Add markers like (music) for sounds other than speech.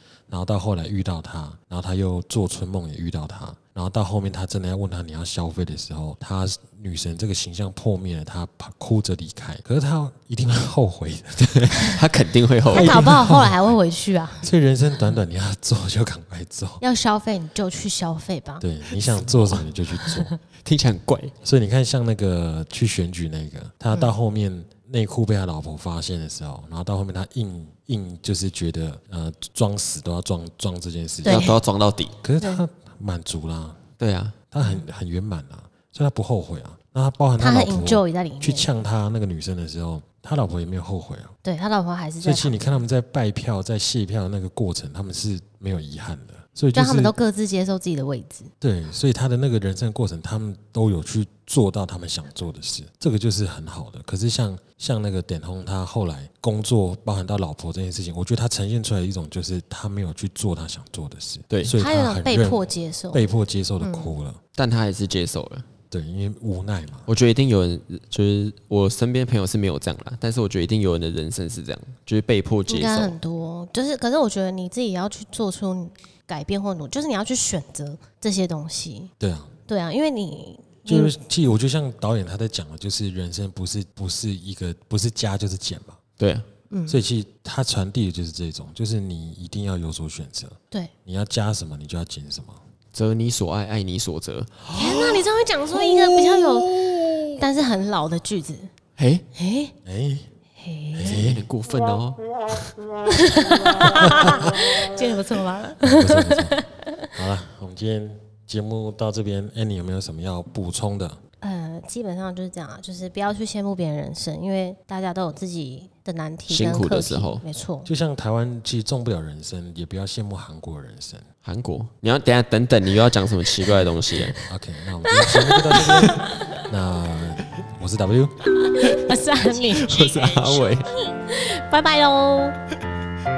然后到后来遇到他，然后他又做春梦也遇到他，然后到后面他真的要问他你要消费的时候，他女神这个形象破灭了，他怕哭着离开，可是他一定会后悔的。 (laughs) 他肯定会后他悔。搞不好后来还会回去啊。所以人生短短，你要做就赶快做，要消费你就去消费吧。对，你想做什么你就去做。听起来很怪，所以你看，像那个去选举那个，他到后面内裤被他老婆发现的时候，然后到后面他硬硬就是觉得呃装死都要装装这件事对情，要都要装到底。可是他满足啦，对啊，他很很圆满啦，所以他不后悔啊。那他包含他老很婆 enjoy 在里面，去呛他那个女生的时候，他老婆也没有后悔啊。对他老婆还是所在以其，实你看他们在拜票、在谢票的那个过程，他们是没有遗憾的。所以就让他们都是各自接受自己的位置。对，所以他的那个人生过程，他们都有去做到他们想做的事，这个就是很好的。可是像像那个点红，他后来工作包含到老婆这件事情，我觉得他呈现出来一种就是他没有去做他想做的事，对所以有他点很被认迫嗯接受，被迫接受的哭了，但他还是接受了。对，因为无奈嘛。我觉得一定有人，就是我身边朋友是没有这样啦，但是我觉得一定有人的人生是这样，就是被迫应接该受。很多。就是，可是我觉得你自己也要去做出改变或努，就是你要去选择这些东西。对啊，对啊，因为你就是其实我觉得像导演他在讲的，就是人生不是不是一个不是加就是减嘛，对啊，嗯所以其实他传递的就是这种，就是你一定要有所选择，对，你要加什么你就要减什么。择你所爱，爱你所择。天哪，你终于讲出一个比较有，哦但是很老的句子。哎、诶，哎、欸，有点过分哦。这个不错吧？不错不错。好了，我们今天节目到这边，哎，你有没有什么要补充的？ (laughs) 呃，基本上就是这样啊，就是不要去羡慕别人人生，因为大家都有自己的难题辛跟苦的课题时候没错。就像台湾其实中不了人生，也不要羡慕韩国人生。韩国，你要等一下等等，你又要讲什么奇怪的东西 (laughs) 了？ OK，那我们今天节目就到这边。那我是 W， (laughs) 我是安妮， (laughs) 我是阿伟，拜拜喽。